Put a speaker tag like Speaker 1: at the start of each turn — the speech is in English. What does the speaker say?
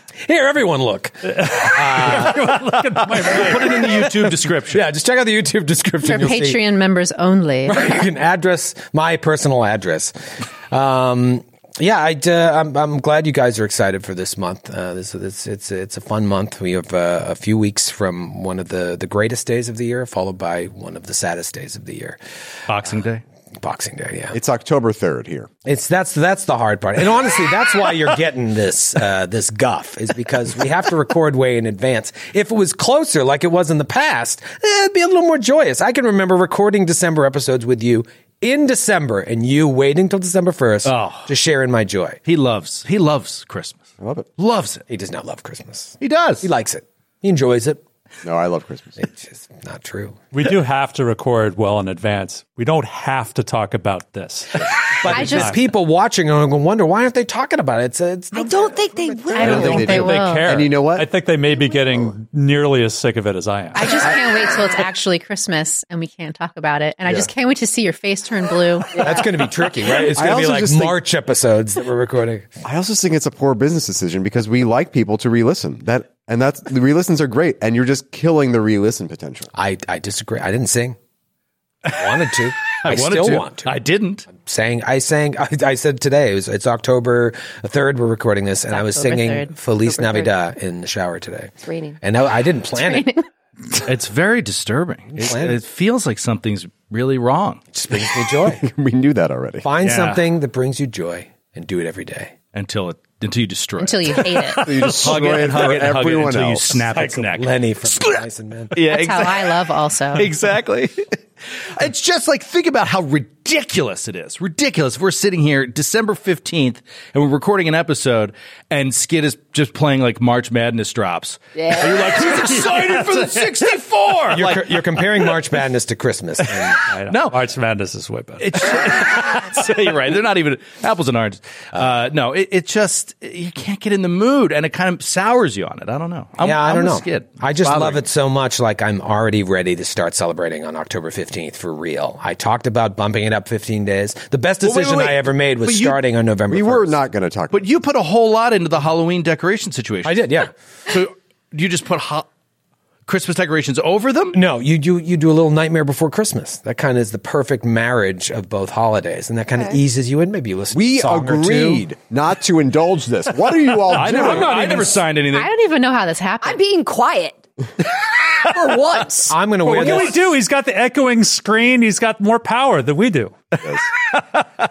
Speaker 1: Here, everyone look.
Speaker 2: Put it in the YouTube description.
Speaker 1: Yeah, just check out the YouTube
Speaker 3: For
Speaker 1: description. you'll see.
Speaker 3: Patreon members only.
Speaker 1: you can address my personal address. Um, yeah, I, uh, I'm, I'm glad you guys are excited for this month. Uh, this, it's, it's, it's a fun month. We have uh, a few weeks from one of the, the greatest days of the year, followed by one of the saddest days of the year,
Speaker 2: Boxing Day.
Speaker 1: Boxing Day. Yeah,
Speaker 4: It's October 3rd here.
Speaker 1: it's that's that's the hard part, and honestly, that's why you're getting this uh, this guff is because we have to record way in advance. If it was closer, like it was in the past, eh, it'd be a little more joyous. I can remember recording December episodes with you in December, and you waiting till December first to share in my joy.
Speaker 2: Oh. He loves. He loves Christmas. I
Speaker 4: love it.
Speaker 2: Loves it.
Speaker 1: He does not love Christmas.
Speaker 2: He does.
Speaker 1: He likes it. He enjoys it.
Speaker 4: No, I love Christmas.
Speaker 1: It's just not true.
Speaker 5: We do have to record well in advance. We don't have to talk about this.
Speaker 1: But
Speaker 3: I
Speaker 1: I
Speaker 3: just-
Speaker 1: just people watching are going to wonder why aren't they talking about it? It's, it's
Speaker 6: I don't think they will.
Speaker 3: I don't
Speaker 4: think
Speaker 3: think
Speaker 4: they
Speaker 3: they
Speaker 4: do.
Speaker 3: will.
Speaker 5: They care.
Speaker 4: And you know what?
Speaker 5: I think they may be getting nearly as sick of it as I am.
Speaker 3: I just can't wait till it's actually Christmas and we can't talk about it. And I just can't wait to see your face turn blue.
Speaker 1: that's going to be tricky, right? It's
Speaker 4: I
Speaker 1: going to be
Speaker 4: also
Speaker 1: like
Speaker 4: just think-
Speaker 1: March episodes that we're recording.
Speaker 4: I also think it's a poor business decision because we like people to re-listen. That and that's the re-listens are great and you're just killing the re-listen potential.
Speaker 1: I, I disagree. I didn't sing. I wanted to. I,
Speaker 2: wanted
Speaker 1: still
Speaker 2: to.
Speaker 1: want to.
Speaker 2: I didn't.
Speaker 1: sang. I sang. I, I said today. It was, it's October third. We're recording this, and I was
Speaker 3: October
Speaker 1: singing
Speaker 3: 3rd.
Speaker 1: Feliz
Speaker 3: October 3rd.
Speaker 1: Navidad in the shower today. It's
Speaker 6: raining.
Speaker 1: and I, I didn't plan it. It
Speaker 2: It's very disturbing. It,
Speaker 1: Planet.
Speaker 2: it feels like something's really wrong.
Speaker 1: just brings me joy.
Speaker 4: We knew that already.
Speaker 1: Find
Speaker 2: Yeah.
Speaker 1: something that brings you joy and do it every day.
Speaker 2: Until it until you destroy
Speaker 3: Until
Speaker 2: it.
Speaker 3: you hate it.
Speaker 4: you destroy
Speaker 2: hug it
Speaker 4: it
Speaker 2: and hug
Speaker 4: for
Speaker 2: it and hug it
Speaker 4: everyone
Speaker 2: until you
Speaker 4: else.
Speaker 2: snap its neck.
Speaker 1: Lenny from Mice and Men.
Speaker 2: Yeah,
Speaker 3: That's how I love also.
Speaker 2: exactly. it's just like think about how ridiculous it is. Ridiculous. We're sitting here December 15th and we're recording an episode and Skid is just playing like March Madness drops. Yeah. And you're like, he's excited for the 64.
Speaker 1: You're,
Speaker 2: Like,
Speaker 1: co- you're comparing March Madness to Christmas. and I don't-
Speaker 2: no.
Speaker 5: Arch Madness is way better.
Speaker 2: it's- so you're right. They're not even apples and oranges. Uh, no, it, it just you can't get in the mood, and it kind of sours you on it. I don't know. I'm,
Speaker 1: yeah, I
Speaker 2: I'm
Speaker 1: don't
Speaker 2: a
Speaker 1: know.
Speaker 2: Skid.
Speaker 1: I just
Speaker 2: Bothering
Speaker 1: love it so much. Like I'm already ready to start celebrating on October 15th for real. I talked about bumping it up 15 days. The best
Speaker 2: Well, wait,
Speaker 1: decision
Speaker 2: wait, wait.
Speaker 1: I ever made was
Speaker 2: But you-
Speaker 1: starting on November.
Speaker 4: We were
Speaker 1: 1st.
Speaker 4: not going to talk.
Speaker 2: But you put a whole lot into the Halloween decoration situation.
Speaker 1: I did. Yeah.
Speaker 2: So you just put ho- Christmas decorations over them?
Speaker 1: No, you do you do a little Nightmare Before Christmas. That kind of is the perfect marriage of both holidays, and that kind of eases you in. Maybe you listen. to
Speaker 4: we
Speaker 1: a song or two.
Speaker 4: agreed not to indulge this. What are you all doing?
Speaker 2: I never signed anything.
Speaker 3: I don't even know how this happened.
Speaker 6: I'm being quiet for once.
Speaker 1: I'm going to wear
Speaker 5: What can we
Speaker 1: this.
Speaker 5: do? He's got the echoing screen. He's got more power than we do.
Speaker 1: I'm